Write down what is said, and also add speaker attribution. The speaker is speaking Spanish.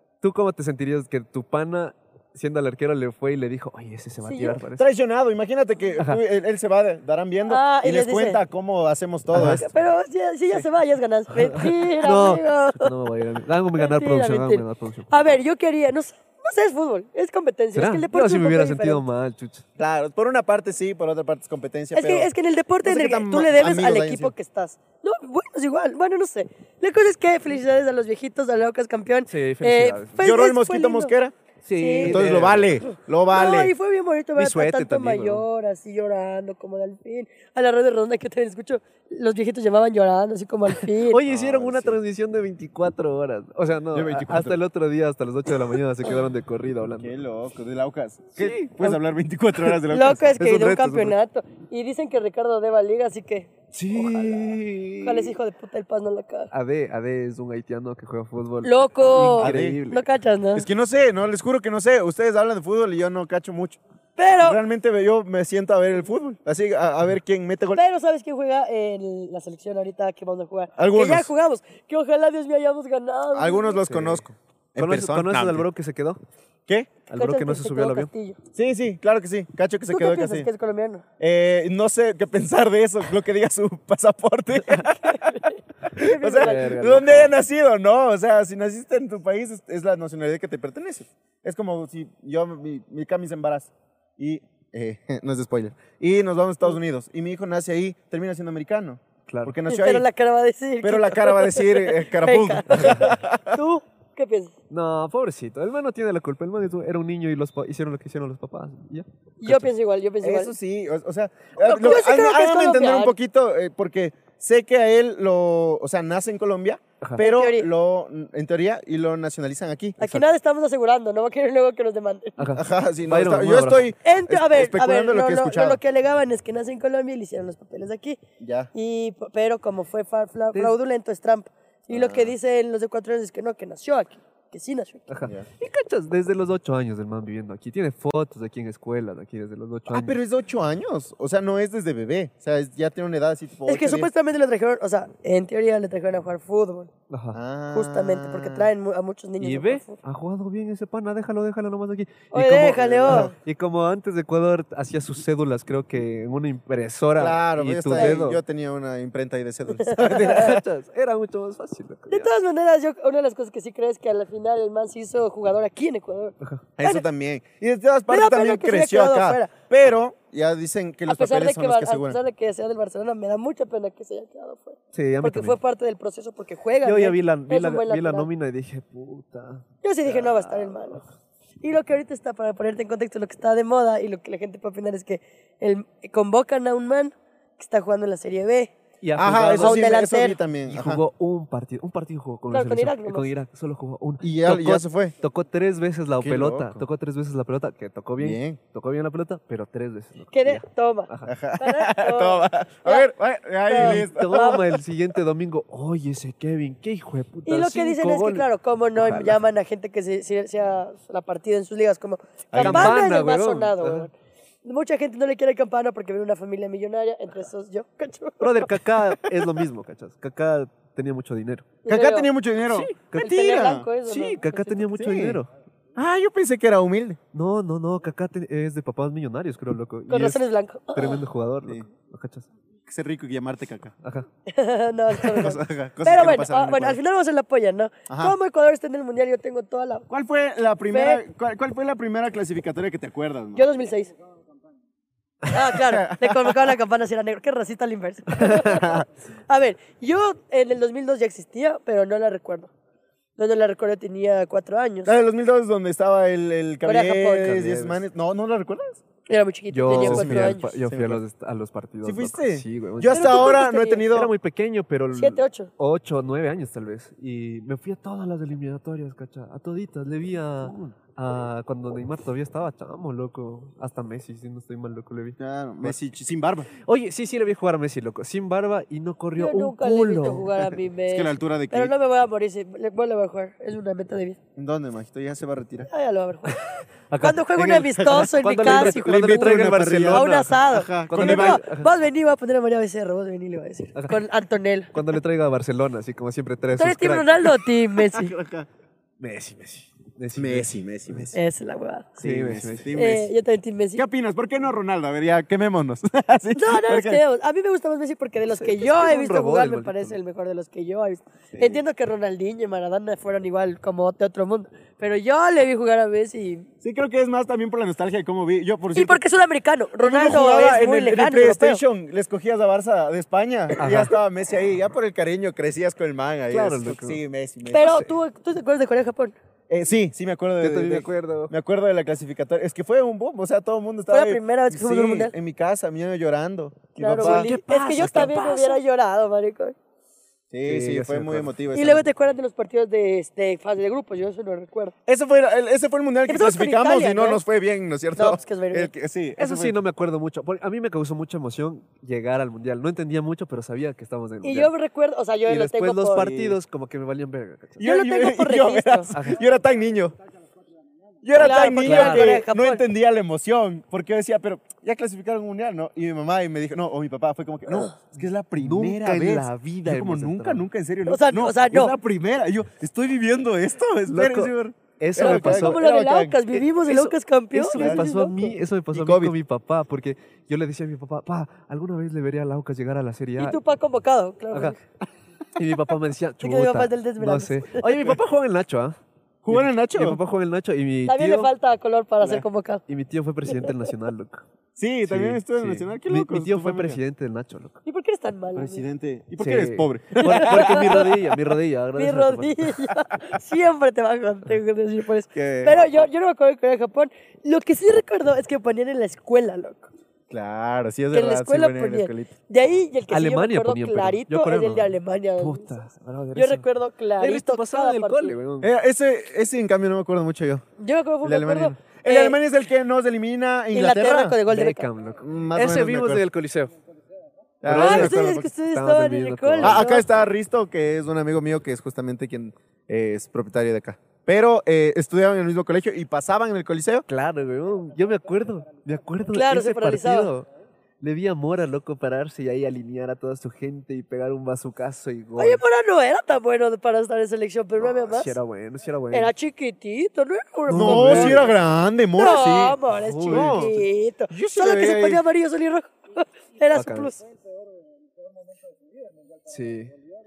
Speaker 1: ¿tú cómo te sentirías que tu pana, siendo el arquero, le fue y le dijo, oye, ese se va
Speaker 2: Sí,
Speaker 1: a tirar,
Speaker 2: yo-
Speaker 1: parece?
Speaker 3: Traicionado, imagínate que tú- él, él se va, de- darán viendo
Speaker 2: Ah,
Speaker 3: y,
Speaker 2: y les
Speaker 3: les
Speaker 2: dice-
Speaker 3: cuenta cómo hacemos todo
Speaker 1: Ajá.
Speaker 3: esto.
Speaker 2: Pero si, si ya se va, ya es ganancia. Mentira,
Speaker 1: No,
Speaker 2: amigo.
Speaker 1: no me voy a ir. a- Hágame ganar
Speaker 2: Mentira,
Speaker 1: producción, hágame
Speaker 2: mentira.
Speaker 1: ganar producción.
Speaker 2: A ver, yo quería, no sé, no sé, es fútbol, es competencia.
Speaker 1: ¿Será?
Speaker 2: Es que el deporte
Speaker 1: Yo sí
Speaker 2: es un
Speaker 1: me hubiera
Speaker 2: poco
Speaker 1: sentido
Speaker 2: diferente.
Speaker 1: mal, chucha.
Speaker 3: Claro, por una parte sí, por otra parte es competencia.
Speaker 2: Es
Speaker 3: pero-
Speaker 2: que, es que en el deporte
Speaker 3: no sé
Speaker 2: en el
Speaker 3: qué
Speaker 2: que
Speaker 3: tan
Speaker 2: tú le debes
Speaker 3: amigos
Speaker 2: al
Speaker 3: hayan
Speaker 2: equipo
Speaker 3: sido.
Speaker 2: que estás. No, bueno, es igual, bueno, no sé. La cosa es que felicidades a los viejitos, a Laucas campeón.
Speaker 1: Sí, felicidades.
Speaker 2: fue-
Speaker 3: Lloró el
Speaker 2: pues, fue
Speaker 3: mosquito
Speaker 2: lindo.
Speaker 3: mosquera.
Speaker 2: Sí.
Speaker 3: Entonces lo
Speaker 1: de-
Speaker 3: vale, lo
Speaker 2: No, y
Speaker 3: vale.
Speaker 2: fue bien bonito
Speaker 1: Mi
Speaker 2: ver a
Speaker 1: suerte
Speaker 2: tanto
Speaker 1: también, weón.
Speaker 2: mayor así llorando como de al fin. A la radio redonda que yo también escucho, los viejitos llamaban llorando así como al fin.
Speaker 1: Oye, hicieron
Speaker 3: Ay,
Speaker 1: una
Speaker 3: sí.
Speaker 1: transmisión de 24 horas. O sea, no,
Speaker 3: De
Speaker 1: a-
Speaker 3: 24.
Speaker 1: hasta el otro día, hasta las 8 de la mañana, se quedaron de corrido hablando.
Speaker 3: Qué loco, de Laucas.
Speaker 1: Sí.
Speaker 3: ¿Qué? Puedes hablar 24 horas de Laucas.
Speaker 2: Loco es
Speaker 1: Es
Speaker 2: que
Speaker 1: un
Speaker 2: de un
Speaker 1: reto, es un
Speaker 2: campeonato. Y dicen que Ricardo deba liga, así que.
Speaker 1: Sí.
Speaker 2: ¿Cuál es hijo de puta el paz no la caga?
Speaker 1: Ade, Ade es un haitiano que juega fútbol.
Speaker 2: Loco.
Speaker 1: Increíble.
Speaker 2: No cachas, ¿no?
Speaker 3: Es que no sé, no, les juro que no sé. Ustedes hablan de fútbol y yo no cacho mucho.
Speaker 2: Pero,
Speaker 3: Realmente ve- yo me siento a ver el fútbol, así a, a ver quién mete gol.
Speaker 2: pero ¿sabes quién juega en la selección ahorita que vamos a jugar?
Speaker 3: Algunos.
Speaker 2: Que ya jugamos. Que ojalá Dios mío hayamos ganado.
Speaker 3: Algunos los
Speaker 1: Sí.
Speaker 3: conozco. en
Speaker 1: ¿Conoces,
Speaker 3: persona.
Speaker 1: conoces
Speaker 3: No,
Speaker 1: al bro que se quedó?
Speaker 3: ¿Qué?
Speaker 1: Al bro que no se subió al avión.
Speaker 3: Sí, sí, claro que sí. Cacho que se
Speaker 2: ¿Tú qué
Speaker 3: quedó
Speaker 2: piensas
Speaker 3: casi.
Speaker 2: que es colombiano?
Speaker 3: Eh, no sé qué pensar de eso, lo que diga su pasaporte. o sea,
Speaker 1: Verga, no.
Speaker 3: ¿dónde haya nacido? No, o sea, si naciste en tu país es, es la nacionalidad que te pertenece. Es como si yo, mi, mi Cami se embaraza y, eh, no es spoiler, y nos vamos a Estados Unidos y mi hijo nace ahí, termina siendo americano.
Speaker 1: Claro.
Speaker 3: Porque nació
Speaker 2: Pero
Speaker 3: ahí.
Speaker 2: la cara va a decir.
Speaker 3: pero
Speaker 2: que-
Speaker 3: la cara va a decir eh, carapuz.
Speaker 2: ¿Tú qué piensas?
Speaker 1: No, pobrecito. El man no tiene la culpa. El man es un- era un niño y los pa- hicieron lo que hicieron los papás. y ya.
Speaker 2: Yo pienso igual, yo pienso igual.
Speaker 3: Eso sí, o, o sea, eh,
Speaker 2: No,
Speaker 3: lo-
Speaker 2: yo sí creo que es
Speaker 3: hágame entender
Speaker 2: colombiano.
Speaker 3: un poquito, eh, porque sé que a él lo, o sea, nace en Colombia,
Speaker 1: Ajá.
Speaker 3: pero
Speaker 2: En teoría.
Speaker 3: lo, en teoría, y lo nacionalizan aquí.
Speaker 2: Aquí nada estamos asegurando, no va a querer luego que nos demanden.
Speaker 1: Ajá.
Speaker 3: Ajá, sí, no,
Speaker 1: Byron,
Speaker 3: está-
Speaker 1: un
Speaker 3: yo
Speaker 1: abrazo.
Speaker 3: estoy
Speaker 2: Ent-
Speaker 3: es-
Speaker 2: a ver, a ver,
Speaker 3: especulando
Speaker 2: no,
Speaker 3: lo que he
Speaker 2: no,
Speaker 3: escuchado.
Speaker 2: no, lo que alegaban es que nace en Colombia y le hicieron los papeles aquí.
Speaker 3: Ya.
Speaker 2: Y, p- pero como fue fa- fla-
Speaker 1: Sí.
Speaker 2: fraudulento, es trampa. Y lo
Speaker 3: Ah.
Speaker 2: que dicen los ecuatorianos es que no, que nació aquí, que sí nació aquí.
Speaker 1: Ajá.
Speaker 3: Ya.
Speaker 1: Y cachas, desde los 8 años el man viviendo aquí. Tiene fotos aquí en escuelas, aquí desde los 8
Speaker 3: Ah,
Speaker 1: años.
Speaker 3: pero es de 8 años, o sea, no es desde bebé, o sea, es- ya tiene una edad así
Speaker 2: Es
Speaker 3: tipo
Speaker 2: que
Speaker 3: ocho, diez.
Speaker 2: supuestamente le trajeron, o sea, en teoría le trajeron a jugar fútbol,
Speaker 1: Ajá.
Speaker 3: Ah.
Speaker 2: justamente, porque traen mu- a muchos niños.
Speaker 1: Y
Speaker 2: a jugar
Speaker 1: ve,
Speaker 2: fútbol.
Speaker 1: ha jugado bien ese pana, déjalo, déjalo nomás aquí.
Speaker 2: Oye,
Speaker 1: y como,
Speaker 2: déjale, oh.
Speaker 1: Ajá, Y como antes de Ecuador hacía sus cédulas, creo que en una impresora
Speaker 3: Claro,
Speaker 1: y
Speaker 3: yo,
Speaker 1: tu
Speaker 3: estaba ahí,
Speaker 1: dedo.
Speaker 3: yo tenía una imprenta ahí de cédulas.
Speaker 1: Cachas, Era mucho más fácil. loco,
Speaker 2: De
Speaker 1: ya.
Speaker 2: todas maneras, yo, una de las cosas que sí creo es que al final el man se hizo jugador aquí en Ecuador.
Speaker 3: Eso también. Y de todas partes
Speaker 2: pena
Speaker 3: también
Speaker 2: que se haya
Speaker 3: creció
Speaker 2: quedado
Speaker 3: acá.
Speaker 2: afuera.
Speaker 3: Pero ya dicen que
Speaker 2: A
Speaker 3: los
Speaker 2: pesar, de
Speaker 3: papeles
Speaker 2: que,
Speaker 3: son los
Speaker 2: va-
Speaker 3: que
Speaker 2: a pesar
Speaker 3: aseguran.
Speaker 2: de que sea del Barcelona, me da mucha pena que se haya quedado fuera.
Speaker 1: Sí, ya me
Speaker 2: Porque fue
Speaker 1: también.
Speaker 2: parte del proceso, porque juega.
Speaker 1: Yo ya
Speaker 2: bien,
Speaker 1: vi la, vi
Speaker 2: es
Speaker 1: la,
Speaker 2: un buen
Speaker 1: vi la Ah.
Speaker 2: lateral.
Speaker 1: nómina y dije, puta.
Speaker 2: Yo sí dije, no va a estar el malo. Y lo que ahorita está, para ponerte en contexto, lo que está de moda y lo que la gente puede opinar es que el, convocan a un man que está jugando en la Serie B.
Speaker 1: Y ha
Speaker 3: Ajá,
Speaker 1: jugado-
Speaker 3: eso sí,
Speaker 2: A un
Speaker 3: eso vi
Speaker 2: delantero.
Speaker 3: también.
Speaker 1: Y
Speaker 3: ajá.
Speaker 1: jugó un partido, un partido jugó con, la
Speaker 2: Claro, con
Speaker 1: selección,
Speaker 2: Irak nomás.
Speaker 1: con Irak, solo jugó uno.
Speaker 3: Y ya, ya se fue.
Speaker 1: Tocó tres veces la
Speaker 3: Qué
Speaker 1: pelota,
Speaker 3: loco.
Speaker 1: tocó tres veces la pelota, que tocó bien,
Speaker 3: Bien.
Speaker 1: tocó bien la pelota, pero tres veces. loco,
Speaker 2: Que
Speaker 1: y
Speaker 2: de,
Speaker 1: ya.
Speaker 2: toma.
Speaker 1: Ajá.
Speaker 2: Correcto.
Speaker 3: Toma. A
Speaker 2: Ya.
Speaker 3: ver, va-
Speaker 2: Toma.
Speaker 3: ahí listo.
Speaker 1: Toma el siguiente domingo. Oye, ese Kevin, qué hijo de puta.
Speaker 2: Y lo que dicen
Speaker 1: cinco
Speaker 2: es que,
Speaker 1: goles.
Speaker 2: claro, cómo no
Speaker 1: Ojalá.
Speaker 2: llaman a gente que se- se- sea la partida en sus ligas, como Campana,
Speaker 3: Ay,
Speaker 2: es
Speaker 1: Campana,
Speaker 2: el más
Speaker 1: weón.
Speaker 2: sonado,
Speaker 1: Ajá.
Speaker 2: weón. Mucha gente no le quiere a Campana porque viene una familia millonaria, entre esos yo, cacho.
Speaker 1: Brother, Kaká es lo mismo, ¿cachas? Kaká tenía mucho dinero.
Speaker 3: Kaká tenía mucho dinero.
Speaker 1: Kaká-
Speaker 2: El pelo
Speaker 3: Mentira.
Speaker 2: pues, blanco, eso,
Speaker 1: Sí,
Speaker 2: ¿no?
Speaker 1: Kaká tenía mucho
Speaker 3: Sí.
Speaker 1: dinero.
Speaker 3: Ah, yo pensé que era humilde.
Speaker 1: No, no, no, Kaká te- es de papás millonarios, creo, loco.
Speaker 2: Con
Speaker 1: y
Speaker 2: Ah.
Speaker 1: es
Speaker 2: razón es blanco.
Speaker 1: tremendo jugador, loco. ¿no cachas?
Speaker 3: ser rico y llamarte caca.
Speaker 1: Ajá.
Speaker 2: no, no, no.
Speaker 3: Cosa- ajá, cosas que
Speaker 2: Pero
Speaker 3: no
Speaker 2: bueno,
Speaker 3: pasaron
Speaker 2: ah,
Speaker 3: en
Speaker 2: bueno, al
Speaker 3: Ecuador.
Speaker 2: final vamos a la polla, ¿no?
Speaker 3: Ajá.
Speaker 2: Como Ecuador está en el mundial, yo tengo toda la.
Speaker 3: ¿Cuál fue la primera, cuál, cuál fue la primera clasificatoria que te acuerdas? man?
Speaker 2: Yo 2006. Ah, claro, le colocaban la campana si era negro. Qué racista al inverso. a ver, yo en el 2002 ya existía, pero no la recuerdo. No, no la recuerdo, tenía cuatro años.
Speaker 3: La
Speaker 1: Eh,
Speaker 3: del 2002 donde estaba el, el
Speaker 2: Corea,
Speaker 3: Caviedes,
Speaker 2: Japón.
Speaker 3: y esos manes. No, ¿no la recuerdas?
Speaker 2: Era muy chiquito,
Speaker 1: Yo
Speaker 2: tenía
Speaker 1: fui,
Speaker 2: cuatro
Speaker 1: al,
Speaker 2: años.
Speaker 1: pa- yo fui
Speaker 3: Sí,
Speaker 1: a,
Speaker 3: me acuerdo.
Speaker 1: los, a los partidos.
Speaker 3: ¿Sí
Speaker 1: loco.
Speaker 3: fuiste?
Speaker 1: Sí, güey.
Speaker 3: Yo hasta
Speaker 2: ¿Pero tú
Speaker 3: ahora
Speaker 2: cuántos
Speaker 3: no he
Speaker 2: tenías?
Speaker 3: tenido...
Speaker 1: Era muy pequeño, pero...
Speaker 2: Siete, ocho.
Speaker 1: 8, 9 años tal vez. Y me fui a todas las eliminatorias, cacha. A toditas. Le vi a, a cuando Neymar todavía estaba chamo, loco. Hasta Messi, si no estoy mal, loco, le vi.
Speaker 3: Claro, Messi ch- sin barba.
Speaker 1: Oye, sí, sí le vi jugar a Messi, loco. Sin barba y no corrió
Speaker 2: Yo
Speaker 1: un
Speaker 2: nunca le he
Speaker 1: culo.
Speaker 2: visto jugar a mi
Speaker 3: Es
Speaker 2: Messi.
Speaker 3: que la altura de
Speaker 2: Pero
Speaker 3: Kate.
Speaker 2: no me voy a morir, si le, no le voy a jugar. Es una meta de vida.
Speaker 3: ¿En ¿Dónde, Majito? Ya se va a retirar.
Speaker 2: Ah, ya lo voy a jugar.
Speaker 1: Acá.
Speaker 2: Cuando juego un amistoso en mi
Speaker 1: Cuando le
Speaker 2: casa,
Speaker 1: invite-
Speaker 2: hijo
Speaker 1: cuando
Speaker 2: de
Speaker 1: le
Speaker 2: puta.
Speaker 1: traiga el
Speaker 3: Una parrilla.
Speaker 1: Barcelona.
Speaker 2: a un asado.
Speaker 3: Ajá,
Speaker 1: con
Speaker 2: Y me
Speaker 1: Ibai.
Speaker 2: digo, vos vení, voy a poner a María Becerra, vos vení, le voy a decir. Con Antonel.
Speaker 1: Cuando le traiga a Barcelona, así como siempre trae a
Speaker 2: ¿Tú
Speaker 1: sus
Speaker 2: eres Team
Speaker 1: cracks.
Speaker 2: Ronaldo o Team Messi?
Speaker 1: Messi, Messi. Messi,
Speaker 3: Messi, Messi, Messi.
Speaker 2: Esa es la huevada.
Speaker 1: Sí,
Speaker 3: Sí,
Speaker 1: Messi,
Speaker 3: Messi.
Speaker 1: Messi.
Speaker 3: sí,
Speaker 2: Eh,
Speaker 3: Messi.
Speaker 2: yo también Team Messi.
Speaker 3: ¿Qué opinas? ¿Por qué no Ronaldo? A ver, ya quemémonos.
Speaker 2: No,
Speaker 3: Sí,
Speaker 2: no,
Speaker 3: porque-
Speaker 2: es que a mí me gusta más Messi porque de los que yo
Speaker 1: es
Speaker 2: he
Speaker 1: un
Speaker 2: visto
Speaker 1: robot
Speaker 2: jugar
Speaker 1: el
Speaker 2: me
Speaker 1: maldito.
Speaker 2: parece el mejor de los que yo he visto. Entiendo que Ronaldinho y Maradona fueron igual como de otro mundo, pero yo le vi jugar a Messi y-
Speaker 3: Sí, creo que es más también por la nostalgia de cómo vi. Yo, por
Speaker 2: y
Speaker 3: cierto,
Speaker 2: porque es sudamericano.
Speaker 3: cuando uno
Speaker 2: Ronaldo
Speaker 3: jugaba
Speaker 2: es muy
Speaker 3: en el, en el
Speaker 2: lejano. europeo.
Speaker 3: PlayStation, les cogías a Barça de España y ya estaba Messi ahí. Ya por el cariño crecías con el man ahí.
Speaker 1: Claro,
Speaker 3: es-
Speaker 1: loco.
Speaker 3: Sí, Messi, Messi.
Speaker 2: Pero tú, tú te acuerdas de Corea-Japón.
Speaker 3: Eh, sí, sí me acuerdo. de-
Speaker 1: Yo también
Speaker 3: de-
Speaker 1: me acuerdo.
Speaker 3: Me acuerdo de la clasificatoria. Es que fue un boom, o sea, todo el mundo
Speaker 2: Fue
Speaker 3: estaba...
Speaker 2: la
Speaker 3: ahí.
Speaker 2: primera vez que fuimos a un
Speaker 3: Sí,
Speaker 2: mundial.
Speaker 3: en mi casa, mi niño llorando. Mi
Speaker 2: Claro,
Speaker 3: papá.
Speaker 2: Bolivia. Es que yo también me hubiera llorado, marico.
Speaker 3: Sí,
Speaker 1: Sí,
Speaker 3: sí,
Speaker 1: yo sí
Speaker 3: fue
Speaker 1: me
Speaker 3: muy
Speaker 1: acuerdo.
Speaker 3: emotivo.
Speaker 2: Y
Speaker 3: esa
Speaker 2: luego te acuerdas de los partidos de, de fase de grupos, yo eso no recuerdo.
Speaker 3: Ese fue, el, ese fue el mundial que
Speaker 2: Empezamos con
Speaker 3: clasificamos
Speaker 2: Italia,
Speaker 3: y no,
Speaker 2: ¿no?
Speaker 3: nos fue bien, ¿no es cierto?
Speaker 2: No, pues que es verdad.
Speaker 3: El que- sí,
Speaker 1: Eso
Speaker 3: fue-
Speaker 1: sí, no me acuerdo mucho. Porque A mí me causó mucha emoción llegar al mundial. No entendía mucho, pero sabía que estábamos en el
Speaker 2: Y
Speaker 1: mundial.
Speaker 2: yo recuerdo, o sea, yo
Speaker 1: y
Speaker 2: lo
Speaker 1: después
Speaker 2: tengo
Speaker 1: los
Speaker 2: por...
Speaker 1: partidos como que me valían verga. ¿cachai?
Speaker 2: Yo lo tengo por
Speaker 3: yo,
Speaker 2: registro.
Speaker 3: verás, yo era tan niño. Yo era
Speaker 2: Claro,
Speaker 3: tan
Speaker 2: porque
Speaker 3: niño
Speaker 1: era
Speaker 3: que
Speaker 2: Corea,
Speaker 3: no
Speaker 2: Japón.
Speaker 3: entendía la emoción. Porque yo decía, pero ya clasificaron un mundial, ¿no? Y mi mamá y me dijo, no, o mi papá fue como que, no, es que es la primera
Speaker 1: Nunca en
Speaker 3: vez.
Speaker 1: la vida
Speaker 3: Y yo como
Speaker 1: hemos
Speaker 3: nunca,
Speaker 1: entrado".
Speaker 3: nunca, en serio.
Speaker 2: O sea, o sea, no.
Speaker 3: Es la primera. Y yo, estoy viviendo esto.
Speaker 1: Loco,
Speaker 3: Espérense, ver.
Speaker 1: eso
Speaker 3: Era
Speaker 1: me
Speaker 3: bacán.
Speaker 1: pasó. E-,
Speaker 2: Como lo
Speaker 3: Era
Speaker 2: del
Speaker 3: bacán.
Speaker 2: Aucas, vivimos el
Speaker 1: Eh, Eso-
Speaker 2: Aucas campeón.
Speaker 1: Eso
Speaker 2: ¿no?
Speaker 1: me
Speaker 2: Es
Speaker 1: pasó a
Speaker 2: loco.
Speaker 1: mí, eso me pasó
Speaker 3: Y
Speaker 1: a mí
Speaker 3: COVID.
Speaker 1: con mi papá, porque yo le decía a mi papá, pa, alguna vez le vería a Laucas llegar a la Serie A.
Speaker 2: Y tú, pa, convocado, claro.
Speaker 1: Ajá. Y mi papá me decía,
Speaker 2: que mi papá
Speaker 1: chuta,
Speaker 2: es del
Speaker 1: no
Speaker 2: Desvelados".
Speaker 1: sé. Oye, mi papá juega en el Nacho, ¿ah?
Speaker 3: ¿Jugó en el
Speaker 1: Mi-
Speaker 3: Nacho?
Speaker 1: Mi papá juega en el Nacho y mi
Speaker 2: También le
Speaker 1: tío...
Speaker 2: falta color para
Speaker 3: Claro.
Speaker 2: ser convocado.
Speaker 1: Y mi tío fue presidente del Nacional, loco.
Speaker 3: Sí, también
Speaker 1: Sí,
Speaker 3: estuve en
Speaker 1: sí.
Speaker 3: el Nacional. Qué
Speaker 1: Mi-
Speaker 3: loco.
Speaker 1: Mi, tío fue presidente del Nacho, loco.
Speaker 2: ¿Y por qué eres tan malo? amigo?
Speaker 3: Presidente. ¿Y por qué
Speaker 1: Sí.
Speaker 3: eres pobre?
Speaker 1: Por- porque mi rodilla, mi rodilla.
Speaker 2: Mi
Speaker 1: gracias a tu papá.
Speaker 2: rodilla. Siempre te va a contar decir por eso.
Speaker 3: Que-
Speaker 2: Pero yo, yo no me acuerdo de Corea Japón. Lo que sí recuerdo es que ponían en la escuela, loco.
Speaker 3: Claro, sí, es
Speaker 2: Que en
Speaker 3: verdad.
Speaker 2: la
Speaker 3: sí,
Speaker 2: escuela
Speaker 3: ponían en la
Speaker 2: ponían.
Speaker 3: escuelita.
Speaker 2: De ahí, y el que sí
Speaker 1: Alemania
Speaker 2: yo me acuerdo
Speaker 1: ponían, pero
Speaker 2: clarito
Speaker 1: yo Corea
Speaker 2: es el de
Speaker 1: no.
Speaker 2: Alemania. güey.
Speaker 1: Puta. brother,
Speaker 2: Yo
Speaker 1: eso.
Speaker 2: recuerdo clarito.
Speaker 1: Eres tu pasada
Speaker 2: cada
Speaker 1: del
Speaker 2: partido.
Speaker 1: cole, weón.
Speaker 3: Eh, ese, ese, en cambio, no me acuerdo mucho yo.
Speaker 2: Yo me acuerdo,
Speaker 3: El de
Speaker 2: me acuerdo,
Speaker 3: Alemania. El de
Speaker 2: eh,
Speaker 3: Alemania es el que nos elimina a Inglaterra.
Speaker 2: Inglaterra con el gol de Beckham.
Speaker 1: Beckham, loco.
Speaker 3: Más o
Speaker 1: Ese
Speaker 3: menos me
Speaker 1: vimos
Speaker 3: acuerdo.
Speaker 1: del Coliseo.
Speaker 3: Ah,
Speaker 1: Pero
Speaker 3: sí,
Speaker 2: Ah,
Speaker 3: me
Speaker 2: ustedes
Speaker 3: acuerdo,
Speaker 2: es que ustedes
Speaker 3: porque-
Speaker 1: estábamos
Speaker 2: estaban en
Speaker 1: viendo
Speaker 2: el cole.
Speaker 1: todo.
Speaker 3: Ah,
Speaker 2: ¿no?
Speaker 3: acá está Risto, que es un amigo mío que es justamente quien eh, es propietario de acá. Pero eh, estudiaban en el mismo colegio y pasaban en el coliseo.
Speaker 1: Claro, weón. Yo me acuerdo. Me acuerdo
Speaker 2: Claro,
Speaker 1: de ese
Speaker 2: se paralizaba.
Speaker 1: partido. Le vi a Mora, loco, pararse y ahí alinear a toda su gente y pegar un bazucazo y gol.
Speaker 2: Oye, Mora no era tan bueno de- para estar en selección, pero no había
Speaker 1: Ah,
Speaker 2: más.
Speaker 1: sí era bueno, sí era bueno.
Speaker 2: Era chiquitito, ¿no? Era un-
Speaker 3: No,
Speaker 1: hombre.
Speaker 3: sí era grande, mora,
Speaker 2: no,
Speaker 3: sí.
Speaker 2: amor, es
Speaker 1: Uy, no.
Speaker 2: chiquitito.
Speaker 3: Yo sí
Speaker 2: Solo
Speaker 3: le
Speaker 2: que se
Speaker 3: veía
Speaker 2: ponía
Speaker 3: ahí.
Speaker 2: amarillo, azul y rojo. Era su
Speaker 1: Bacán.
Speaker 2: plus.
Speaker 1: Sí.